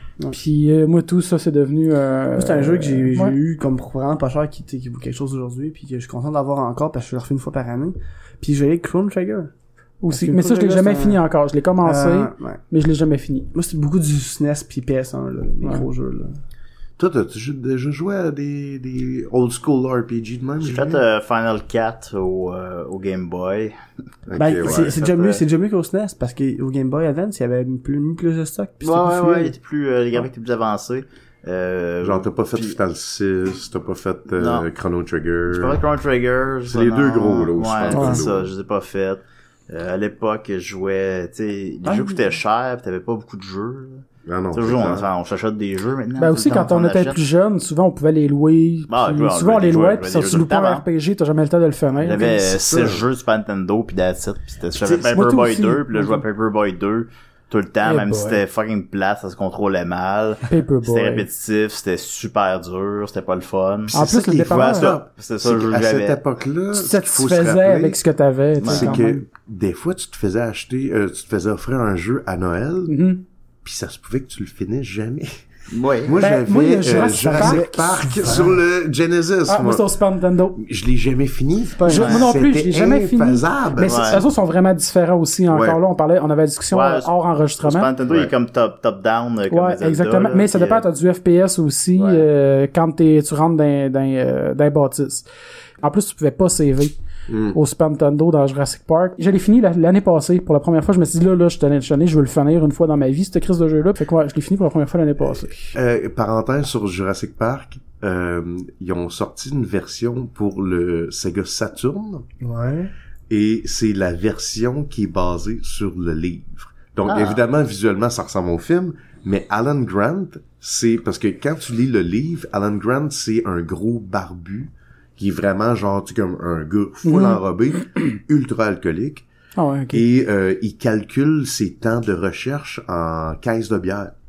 Puis euh, moi, tout ça, c'est devenu... euh, C'est un jeu que j'ai j'ai ouais. eu comme pour vraiment pas cher, qui, qui vaut quelque chose aujourd'hui, puis que je suis content d'avoir encore, parce que je le refais une fois par année. Puis j'ai Chrome Trigger. Aussi. Parce que Mais ça, je l'ai Chrono jamais Trigger, fini encore. Je l'ai commencé, Euh, ouais. mais je l'ai jamais fini. Moi, c'est beaucoup du SNES puis PS1, là, les Ouais. gros jeux. Là. Toi, t'as-tu déjà joué à des, des old school RPG de même? J'ai Julien? fait euh, Final 4 au, euh, au Game Boy. Ok, ben, ouais. c'est c'est ça déjà peut- mieux, c'est déjà mieux qu'au SNES, parce qu'au Game Boy Advance, il y avait plus, mis plus de stock, puis Ouais, c'était plus ouais, fluide. ouais, il était plus, euh, les graphiques étaient plus avancés. Euh, Genre, t'as pas fait puis- Final 6, t'as pas fait euh, Non. Chrono Trigger. J'ai pas fait Chrono Trigger. j'ai C'est pas- les non. deux gros, là, au Super Ouais, Nintendo. c'est ça, je les ai pas fait. Euh, à l'époque, je jouais, tu sais, les Ah, jeux oui. coûtaient cher, pis t'avais pas beaucoup de jeux. là. Ah non, Toujours, hein, on, c'est ça. on s'achète des jeux maintenant. Ben tout aussi, le temps, quand on était achète. plus jeune, souvent on pouvait les louer. Ah, puis je vois, souvent je on les vois, je louait, vois puis des ça, jeux tu de loupes un talent. RPG, t'as jamais le temps de le hein. finir. J'avais c'est 6 ça. euh, jeux Super Nintendo pis that's it, pis c'était- j'avais Tu sais, moi, toi Paperboy aussi. 2 pis là je jouais à Paperboy 2 tout le temps Eh même si boy. c'était fucking plat ça se contrôlait mal c'était Paperboy. répétitif c'était super dur c'était pas le fun En C'est plus, ça le qui est Ouais, dépanneur, fou, ça, c'était ça hein, C'est le jeu qu'à que cette j'avais époque-là, tu te ce qu'il faut se satisfaisais rappeler, avec ce que t'avais, tu sais, c'est quand que même. des fois, tu te faisais acheter, euh, tu te faisais offrir un jeu à Noël, Mhm. puis ça se pouvait que tu le finisses jamais. ouais Moi, Ben, j'avais moi, il y a euh, Jurassic Jurassic, Park, Park. sur le Genesis. Ah, moi, moi. c'est au Super Nintendo. Je l'ai jamais fini. pas Je- vrai. moi non plus, je l'ai C'était jamais fini. infaisable. Mais c'est- Ouais. eux autres sont vraiment différents aussi. Encore Ouais. là, on parlait, on avait la discussion Ouais, euh, c'est- hors Super enregistrement. Nintendo il est comme top top down euh, comme Ouais, Zelda, exactement. là, Mais ça puis, dépend, euh, t'as du FPS aussi Ouais. euh, quand t'es- tu rentres dans, dans, euh, dans les bâtisses. En plus, tu pouvais pas sauver au Super Nintendo dans Jurassic Park. Je l'ai fini la- l'année passée. Pour la première fois, je me suis dit, là, là, je suis tanné de chialer, je veux le finir une fois dans ma vie, cette crise de jeu-là. Fait quoi, je l'ai fini pour la première fois l'année passée. Euh, parenthèse sur Jurassic Park, euh, ils ont sorti une version pour le Sega Saturn Ouais. et c'est la version qui est basée sur le livre. Donc Ah. évidemment visuellement ça ressemble au film, mais Alan Grant, c'est parce que quand tu lis le livre, Alan Grant c'est un gros barbu qui est vraiment genre tu sais, comme un gars full Mhm. enrobé, ultra alcoolique Ah ouais, ok. et euh, il calcule ses temps de recherche en caisse de bière.